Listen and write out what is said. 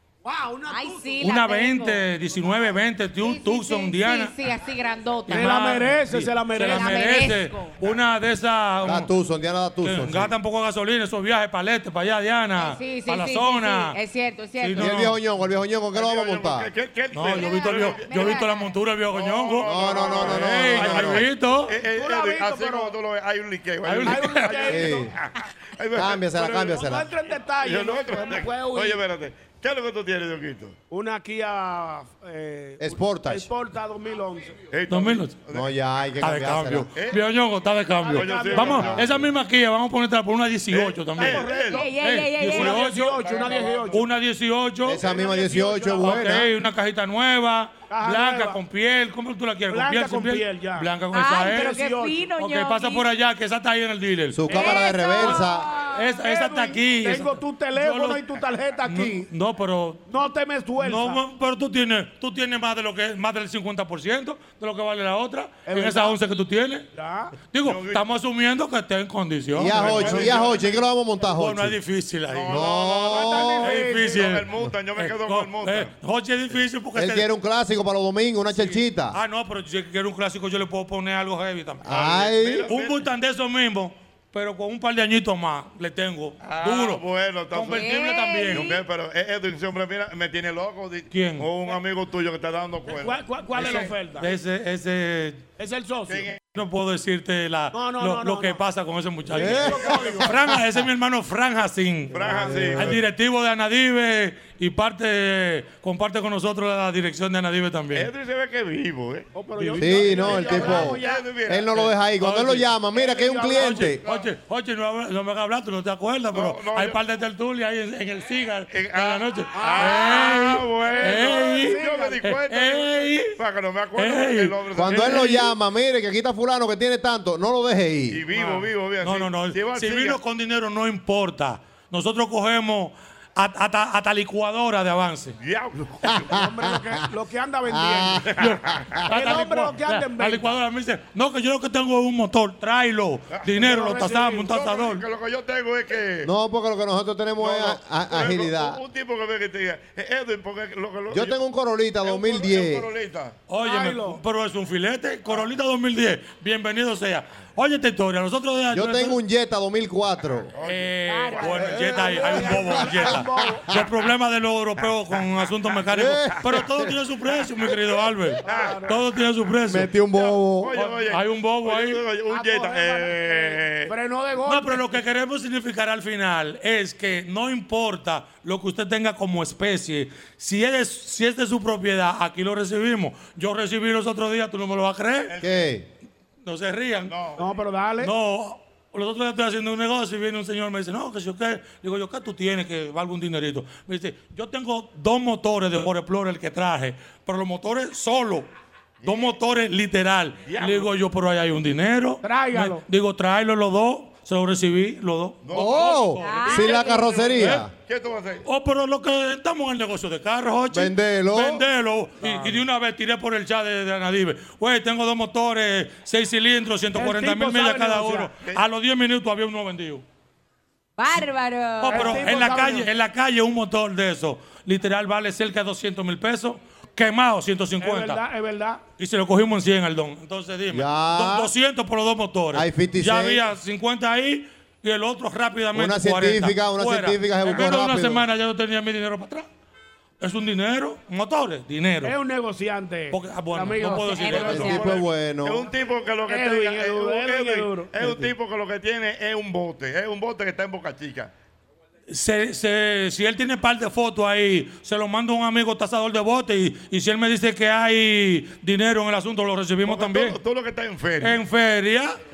Wow, una Ay, sí, la una tengo. 20, 19, 20, tu- Tucson, Diana. Sí, sí, así grandota. Una- sí, Se la merece. Una de esas. La Tucson, Diana la Tucson. Gasta un poco de gasolina, esos viajes para el este, para allá, Diana. Sí, sí, para la sí, sí, zona. sí, Es cierto, es cierto. ¿Y el viejo ñongo, el viejo ñongo, ¿con qué lo vamos a montar? No, yo he visto, el viejo- yo he visto la montura del viejo coñongo. No, no, no, no. Hay visto. Eh, eh, Edwin, así como tú lo ves, hay un liqueo. Hay un liqueo. Cámbiasela, Pero cámbiasela. no entra en detalle, Yo no no, entro en no detalle. puede huir. Oye, espérate. ¿Qué es lo que tú tienes, Dioquito? Una Kia. Eh, Sportage. Sportage 2011. Dos minutos. No, ya hay que Está de cambiársela. cambio. Viejo ñongo, está de cambio. Eh. Ah, Coño, sí, Eh, vamos, coño. esa misma Kia, vamos a ponerla por una 18 también. Ey, ey, ey, ey, ey. Una 18, Una 18. Una 18. Esa misma 18 es buena. Ok, una cajita nueva, Caja blanca nueva. con piel, ¿cómo tú la quieres? Blanca con con piel, piel, ya. Blanca con Ay, esa pero es. qué fino, Ok, Ñonguito. pasa por allá, que esa está ahí en el dealer. Su cámara de reversa. Esa, esa está aquí. Tengo esa- tu teléfono Yo lo- y tu tarjeta aquí. No, pero. No te me sueltes. No, pero tú tienes, tú tienes más de lo que más del 50% de lo que vale la otra. en verdad. esas 11 que tú tienes. Ya. Digo, estamos asumiendo que esté en condición. Y a Hochi, y a Hochi, ¿en ¿qué lo vamos a montar, Hochi? Bueno, es difícil ahí. No, es difícil. Eh, Con el Mustang, yo me quedo con el Mustang. Hochi es difícil porque Él se- quiere un clásico para los domingos, una chelchita. Ah, no, pero si quiero un clásico, yo le puedo poner algo heavy también. Ay. Un Mustang de esos mismos, pero con un par de añitos más le tengo. duro. Ah, Bueno, está Convertible su- también. Ok, pero eh, Edwin, ese hombre, mira, me tiene loco. ¿Quién? O un amigo tuyo que está dando cuerda. ¿Cuál, cuál, cuál es la oferta? Ese, ese. Es el socio. No puedo decirte la, no, lo, no, lo no, ¿Eh? que pasa con ese muchacho. Fran- ese es mi hermano Fran Jacín. Jacín. El directivo de Anadive y parte, comparte con nosotros la dirección de Anadive también. Edwin se ve que vivo, ¿eh? Oh, Sí, no, el tipo. Él no lo deja ahí. Cuando él lo llama, mira que hay un cliente. Oye, oye, no, habla- no me hagas hablar, tú no te acuerdas, pero hay par de tertulias ahí en, en el Cigar en la noche. Ah, Ey, bueno. ey, Yo me di cuenta. Para que no me acuerdo. porque el hombre- Cuando él lo llama, mire que aquí está fulano que tiene tanto, no lo deje ir. Y vivo, vivo, vivo. No, así. no, no. Si va al Si Siga, vino con dinero, no importa. Nosotros cogemos at- hasta hasta licuadora de avance. Diablo. Lo que anda vendiendo. Ah. El hombre lo que anda en Ah. La venta. licuadora me dice, no, que yo lo que tengo es un motor, tráelo, dinero, lo tasamos, un tasador. que lo que yo tengo es que. No, porque lo que nosotros tenemos No, es no. a- a- Por ejemplo, agilidad. Un, un tipo que ve que te diga, "Eh, Edwin, porque lo que lo- Yo tengo un Corolita Es 2010. un Corolita. Oye, pero es un filete, Corolita 2010, bienvenido sea. Oye, esta historia, nosotros de Yo tengo un Jetta 2004. Eh, bueno, el Jetta hay, hay un bobo, Eh. el Jetta. Los problemas de los europeos con asuntos mecánicos. Pero todo tiene su precio, mi querido Albert. Todo tiene su precio. Metí un bobo. hay un eh. bobo ahí. un Jetta. Frenó de No, pero lo que queremos significar al final es que no importa lo que usted tenga como especie, si es de, si es de su propiedad, aquí lo recibimos. Yo recibí los otros días, tú no me lo vas a creer. ¿Qué? No se rían. No, pero dale. No, los otros días estoy haciendo un negocio y viene un señor y me dice, no, que si usted, digo yo, ¿qué tú tienes que valga un dinerito? Me dice, yo tengo dos motores de Ford Explorer que traje, pero los motores solo. Dos motores literal. Le digo yo, pero ahí hay un dinero. Tráigalo. Me- digo, tráelo los dos. Se los recibí, los dos. Oh, sin la carrocería. ¿Qué tú vas a hacer? Oh, pero lo que estamos en el negocio de carros, Jochi. Vendelo. Vendelo. Y- Y, de una vez tiré por el chat de, de Anadive. Güey, tengo dos motores, seis cilindros, 140 El tipo mil millas sabe cada negociar. uno. A los 10 minutos había uno vendido. Ah, Bárbaro. Este Oh, pero en la calle, en la calle un motor de eso, literal, vale cerca de 200 mil pesos. Quemado, Es 150. verdad, es verdad. Y se lo cogimos en 100 al don. Entonces dime, Ya. do- 200 por los dos motores. Hay 56. Ya había 50 ahí y el otro rápidamente. Una 40. científica, una Fuera. científica se En buscó menos de una rápido. semana ya yo tenía mi dinero para atrás. Es un dinero, motores, dinero. Es un negociante. Porque, ah, bueno, Amigo, no puedo decir es eso. negociante. tipo es bueno. Es un tipo que lo que Edwin, tenga- es un- Edwin, Edwin, Edwin, es duro. es un tipo que lo que tiene es un bote. Es un bote que está en Boca Chica. Se- se- si él tiene par de fotos ahí, se lo mando a un amigo tasador de bote y, y si él me dice que hay dinero en el asunto, lo recibimos también. Todo lo que está en feria. En feria,